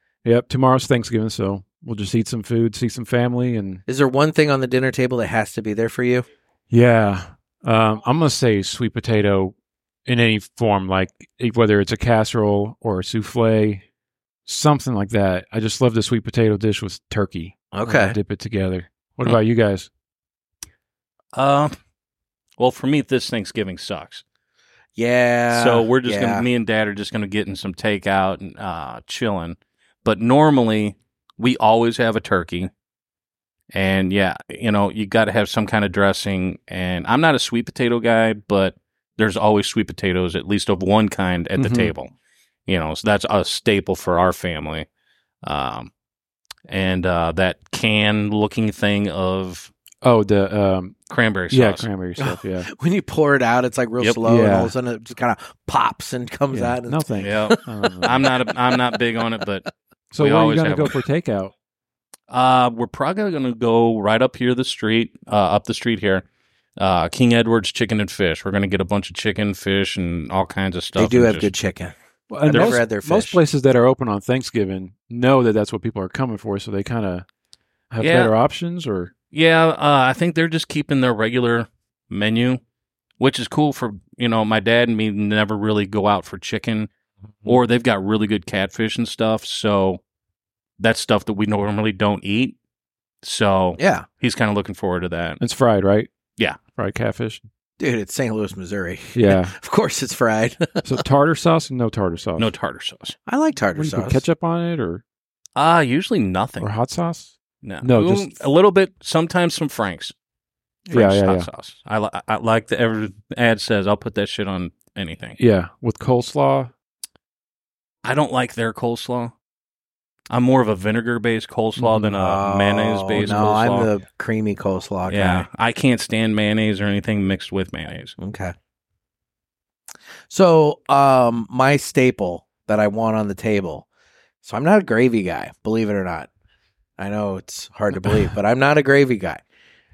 Yep. Tomorrow's Thanksgiving, so we'll just eat some food, see some family, and Is there one thing on the dinner table that has to be there for you? yeah. Um, I'm gonna say sweet potato in any form, like e, whether it's a casserole or a souffle, something like that. I just love the sweet potato dish with turkey. Okay. Mm. Dip it together. What Hmm. about you guys? Uh, well, for me, this Thanksgiving sucks. Yeah. so we're just Uh, yeah. gonna me and dad are just gonna get in some takeout and uh chilling but normally we always have a turkey and yeah you know you gotta have some kind of dressing and i'm not a sweet potato guy but there's always sweet potatoes at least of one kind at Mhm. the table you know so that's a staple for our family um and uh that can looking thing of Oh, the um, cranberry sauce yeah, cranberry stuff. Yeah, when you pour it out, it's like real Yep. slow, and Yeah. all of a sudden it just kind of pops and comes yeah. out. And no thanks. yeah Um, i'm not a, i'm not big on it but so we where are you always gonna have go one. for takeout? Uh, we're probably going to go right up here the street, uh, up the street here. Uh, King Edward's Chicken and Fish. We're going to get a bunch of chicken, fish, and all kinds of stuff. They do and have just- good chicken. Well, I've and never most, had their most fish. places that are open on Thanksgiving know that that's what people are coming for, so they kind of have Yeah. better options. Or Yeah, uh, I think they're just keeping their regular menu, which is cool for you know my dad and me never really go out for chicken, Mm-hmm. or they've got really good catfish and stuff. So that's stuff that we normally don't eat. So Yeah, he's kind of looking forward to that. it's fried, right? Yeah. fried catfish. dude, it's St. Louis, Missouri. Yeah. Of course, it's fried. so tartar sauce and no tartar sauce. No tartar sauce. I like What do tartar you put sauce. ketchup on it or Ah, usually nothing. or hot sauce. No, No, Mm, just- a little bit. Sometimes some Franks. Frank's yeah, yeah, hot yeah, sauce. I, li- I like the every ad says. I'll put that shit on anything. yeah. With coleslaw. I don't like their coleslaw. I'm more of a vinegar based coleslaw than a Oh, Uh, mayonnaise based No, coleslaw. I'm the creamy coleslaw guy. yeah, I can't stand mayonnaise or anything mixed with mayonnaise. Okay. So, um, my staple that I want on the table. So I'm not a gravy guy, believe it or not. I know it's hard to believe, but I'm not a gravy guy.